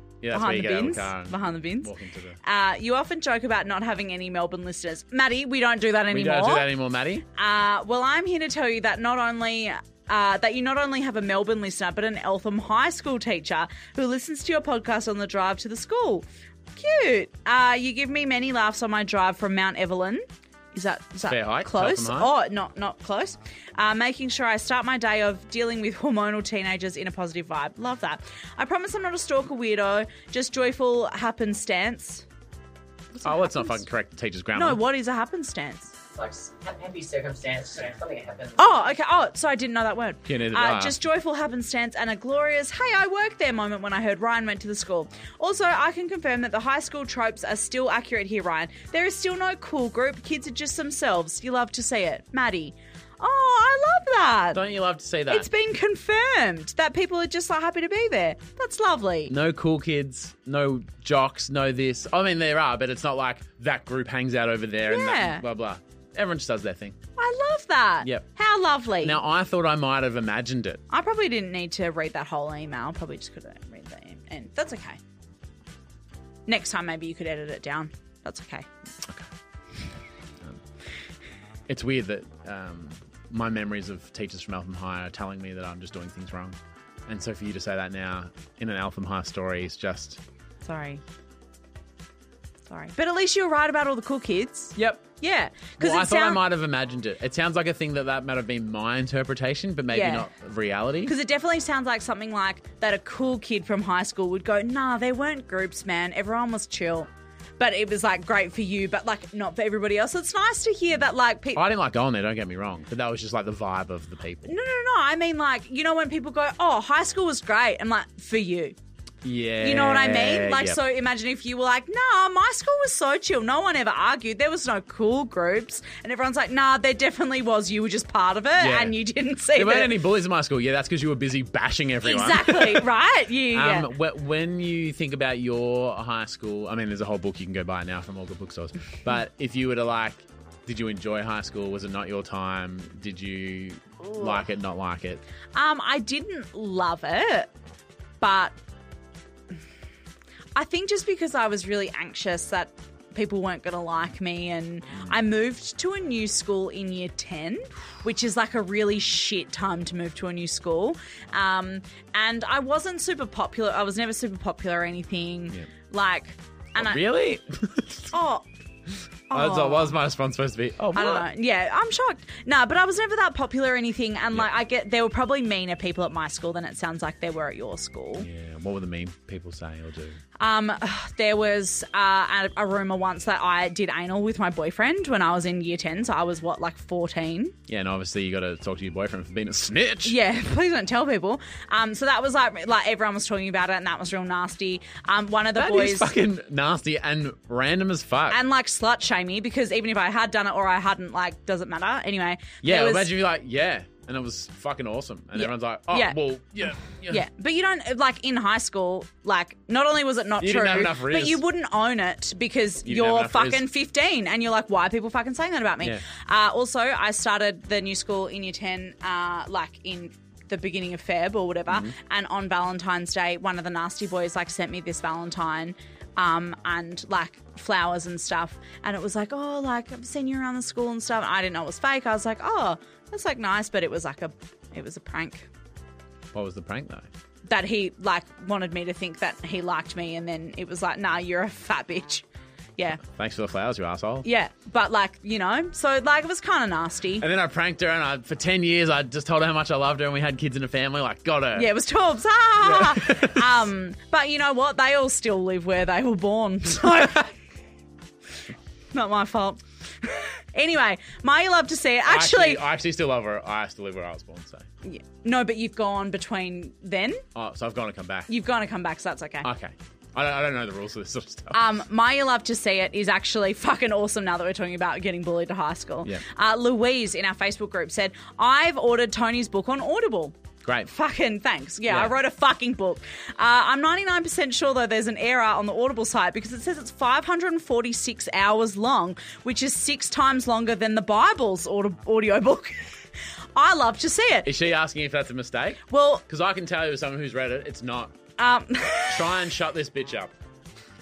Yeah, that's where behind you the get out of bins. the car and Behind the bins. walk into the. Uh, you often joke about not having any Melbourne listeners. Maddie, we don't do that We anymore. don't do that anymore, Maddie. Uh, well, I'm here to tell you that not only. Uh, that you not only have a Melbourne listener, but an Eltham High School teacher who listens to your podcast on the drive to the school. Cute. Uh, you give me many laughs on my drive from Mount Evelyn. Is that, is that Fair height, close? Eltham High. Oh, not not close. Uh, making sure I start my day of dealing with hormonal teenagers in a positive vibe. Love that. I promise I'm not a stalker weirdo. Just joyful happenstance. Oh, let's not fucking correct the teacher's grammar. No, what is a happenstance? It's like s- happy circumstance, you know, something happens. Oh, okay. Oh, so I didn't know that word. Yeah, neither did I. uh, just joyful happenstance and a glorious "Hey, I work there" moment when I heard Ryan went to the school. Also, I can confirm that the high school tropes are still accurate here, Ryan. There is still no cool group. Kids are just themselves. You love to see it, Maddie. Oh, I love that. Don't you love to see that? It's been confirmed that people are just like happy to be there. That's lovely. no cool kids, no jocks, no this. I mean, there are, but it's not like that group hangs out over there and Yeah. that, blah, blah. Everyone just does their thing. I love that. Yep. How lovely. Now, I thought I might have imagined it. I probably didn't need to read that whole email. Probably just could have read the em- and that's okay. Next time, maybe you could edit it down. That's okay. It's weird that um, my memories of teachers from Eltham High are telling me that I'm just doing things wrong. And so for you to say that now in an Eltham High story is just, Sorry. Sorry. But at least you were right about all the cool kids. yep. Yeah. Because Well, I it thought I sound- might have imagined it. It sounds like a thing that that might have been my interpretation, but maybe Yeah. not reality. Because it definitely sounds like something like that a cool kid from high school would go, nah, they weren't groups, man. Everyone was chill. But it was like great for you, but like not for everybody else. It's nice to hear that like people. I didn't like going there, don't get me wrong, but that was just like the vibe of the people. No, no, no. I mean, like, you know, when people go, oh, high school was great. I'm like, for you. Yeah. You know what I mean? Like, yep. so imagine if you were like, nah, my school was so chill. No one ever argued. There was no cool groups. And everyone's like, nah, there definitely was. You were just part of it Yeah. and you didn't see There that. weren't any bullies in my school. Yeah, that's because you were busy bashing everyone. exactly, right? You, yeah. Um, wh- When you think about your high school, I mean, there's a whole book you can go buy now from all good bookstores. But if you were to like, did you enjoy high school? Was it not your time? Did you like it? Not like it? Um, I didn't love it, but I think just because I was really anxious that people weren't going to like me, Mm. and I moved to a new school in year 10, which is like a really shit time to move to a new school. Um, and I wasn't super popular, I was never super popular or anything. Yeah. Like, and I, really? oh, That's what was my response supposed to be? Oh, I what? don't know. Yeah, I'm shocked. Nah, but I was never that popular or anything. And like, I get there were probably meaner people at my school than it sounds like there were at your school. Yeah. What were the mean people saying or do? Um, there was uh, a, a rumor once that I did anal with my boyfriend when I was in year 10. So I was, what, like 14? Yeah, and obviously you got to talk to your boyfriend for being a snitch. Yeah, please don't tell people. Um, so that was like, like everyone was talking about it and that was real nasty. Um, one of the That boys. is fucking nasty and random as fuck. and like slut shame me because even if I had done it or I hadn't, like, doesn't matter. Anyway, yeah, there was- imagine you're like, yeah, and it was fucking awesome, and Yeah. everyone's like, oh, Yeah. well, yeah, yeah. Yeah, but you don't like in high school. Like, not only was it not You true, didn't have enough but riz. you wouldn't own it because You you didn't have are enough riz. fucking fifteen, and you're like, why are people fucking saying that about me? Yeah. Uh, also, I started the new school in year ten, uh, like in the beginning of Feb or whatever, Mm-hmm. and on Valentine's Day, one of the nasty boys like sent me this Valentine. Um, and like flowers and stuff. And it was like, oh, like I've seen you around the school and stuff. And I didn't know it was fake. I was like, oh, that's like nice, but it was like a, it was a prank What was the prank though? that he like wanted me to think that he liked me and then it was like nah you're a fat bitch yeah Thanks for the flowers, you asshole. yeah but like you know so like it was kind of nasty And then I pranked her, and I for ten years I just told her how much I loved her, and we had kids and a family. Like, got her. yeah it was torbs ah! um but you know what they all still live where they were born so not my fault anyway my you love to see it I actually, I actually still love her. I still live where I was born, so no but you've gone between then oh, so I've gone to come back. you've gone to come back so that's okay okay, I don't, I don't know the rules of this sort of stuff. Um, my You love to see it is actually fucking awesome now that we're talking about getting bullied to high school. Yeah. Uh, Louise in our Facebook group said, I've ordered Tony's book on Audible. Great. Fucking thanks. Yeah, Yeah. I wrote a fucking book. Uh, I'm 99% sure, though, there's an error on the Audible site because it says it's 546 hours long, which is six times longer than the Bible's audi- audiobook. I love to see it. Is she asking if that's a mistake? Well, Because I can tell you, as someone who's read it, it's not. um, Try and shut this bitch up.